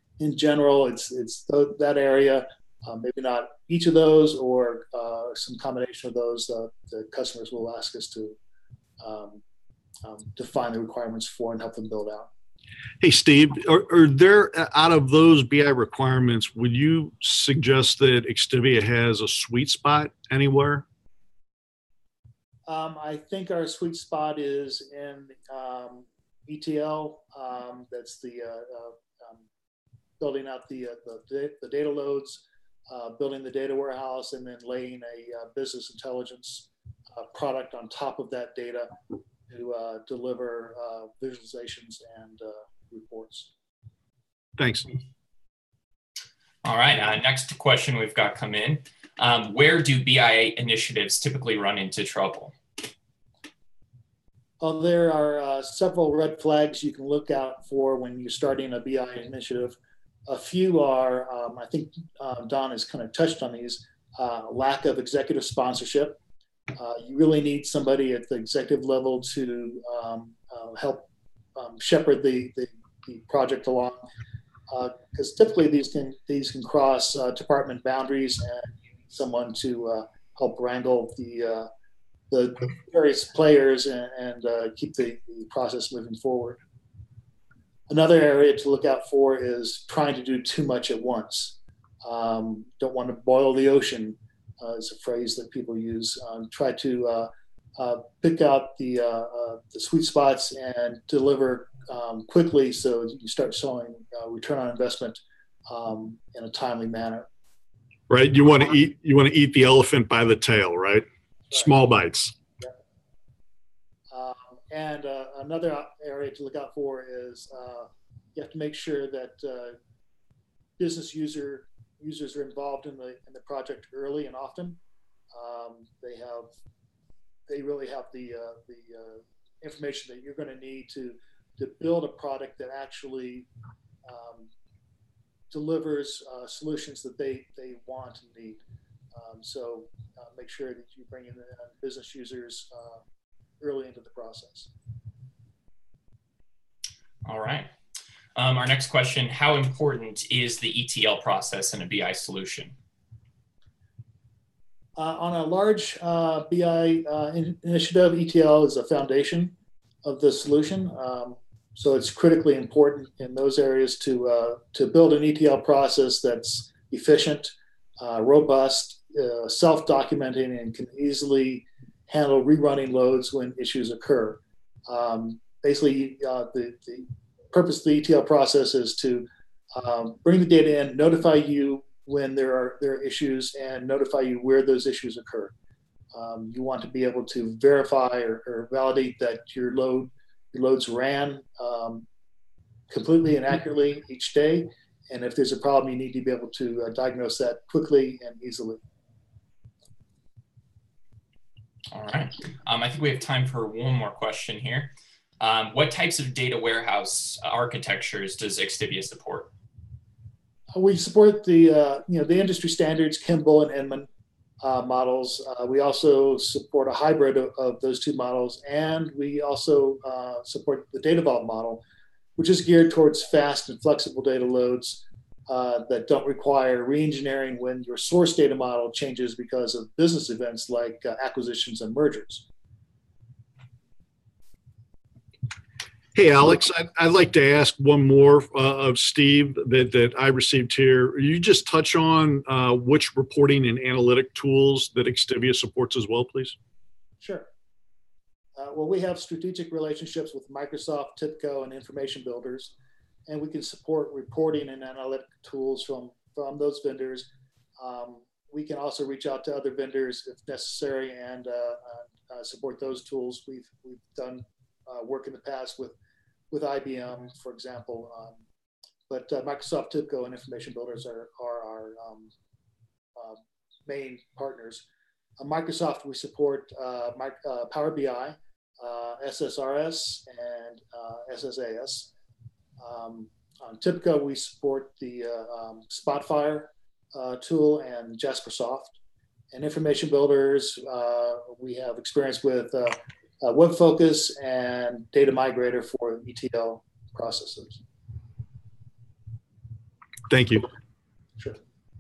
in general, it's, it's th- that area, uh, maybe not each of those or uh, some combination of those uh, the customers will ask us to um, um, define the requirements for and help them build out. Hey, Steve, are, are, there, out of those BI requirements, would you suggest that XTIVIA has a sweet spot anywhere? Um, I think our sweet spot is in um, ETL. Um, that's the uh, uh, um, building out the, uh, the, the data loads, uh, building the data warehouse, and then laying a uh, business intelligence uh, product on top of that data to deliver visualizations and reports. Thanks. All right. next question we've got come in. Um, where do BI initiatives typically run into trouble? Well, there are uh, several red flags you can look out for when you're starting a BI initiative. A few are, um, I think uh, Don has kind of touched on these, uh, lack of executive sponsorship. Uh, you really need somebody at the executive level to um, uh, help um, shepherd the, the, the, project along. Because uh, typically these can these can cross uh, department boundaries and someone to uh, help wrangle the the various players and, and keep the, the process moving forward. Another area to look out for is trying to do too much at once. Um, don't want to boil the ocean, uh, is a phrase that people use. Um, try to uh, uh, pick out the, uh, uh, the sweet spots and deliver um, quickly so you start showing uh, return on investment um, in a timely manner. Right. You want to eat. You want to eat the elephant by the tail. Right. Small bites. Um, and another area to look out for is you have to make sure that business user users are involved in the in the project early and often. Um, they have they really have the uh, the uh, information that you're going to need to to build a product that actually um, delivers uh, solutions that they they want and need. Um, so uh, make sure that you bring in business users uh, early into the process. All right. Um, our next question, how important is the ETL process in a BI solution? Uh, on a large uh, BI uh, in initiative, ETL is a foundation of the solution. Um, so it's critically important in those areas to, uh, to build an ETL process that's efficient, uh, robust, uh, self-documenting, and can easily handle rerunning loads when issues occur. Um, basically, the, the purpose of the ETL process is to um, bring the data in, notify you when there are there are issues, and notify you where those issues occur. Um, you want to be able to verify or, or, validate that your load your loads ran um, completely and accurately each day. And if there's a problem, you need to be able to uh, diagnose that quickly and easily. All right. Um, I think we have time for one more question here. Um, what types of data warehouse architectures does XTIVIA support? We support the uh, you know the industry standards Kimball and Inmon uh, models. Uh, we also support a hybrid of, of, those two models, and we also uh, support the Data Vault model, which is geared towards fast and flexible data loads uh, that don't require reengineering when your source data model changes because of business events like uh, acquisitions and mergers. Hey, Alex, I'd, I'd, like to ask one more uh, of Steve that, that I received here. You just touch on uh, which reporting and analytic tools that XTIVIA supports as well, please? Sure. Uh, well, we have strategic relationships with Microsoft, TIBCO, and information builders, and we can support reporting and analytic tools from, from those vendors. Um, we can also reach out to other vendors if necessary and uh, uh, support those tools. We've, we've done uh, work in the past with with IBM, for example. Um, but uh, Microsoft TIBCO and Information Builders are, are our um, uh, main partners. Microsoft, we support uh, my, uh, Power BI, uh, SSRS, and SSAS. Um, on TIBCO, we support the um, Spotfire tool and JasperSoft. And Information Builders, we have experience with uh, WebFocus and Data Migrator for ETL processes. Thank you. Sure.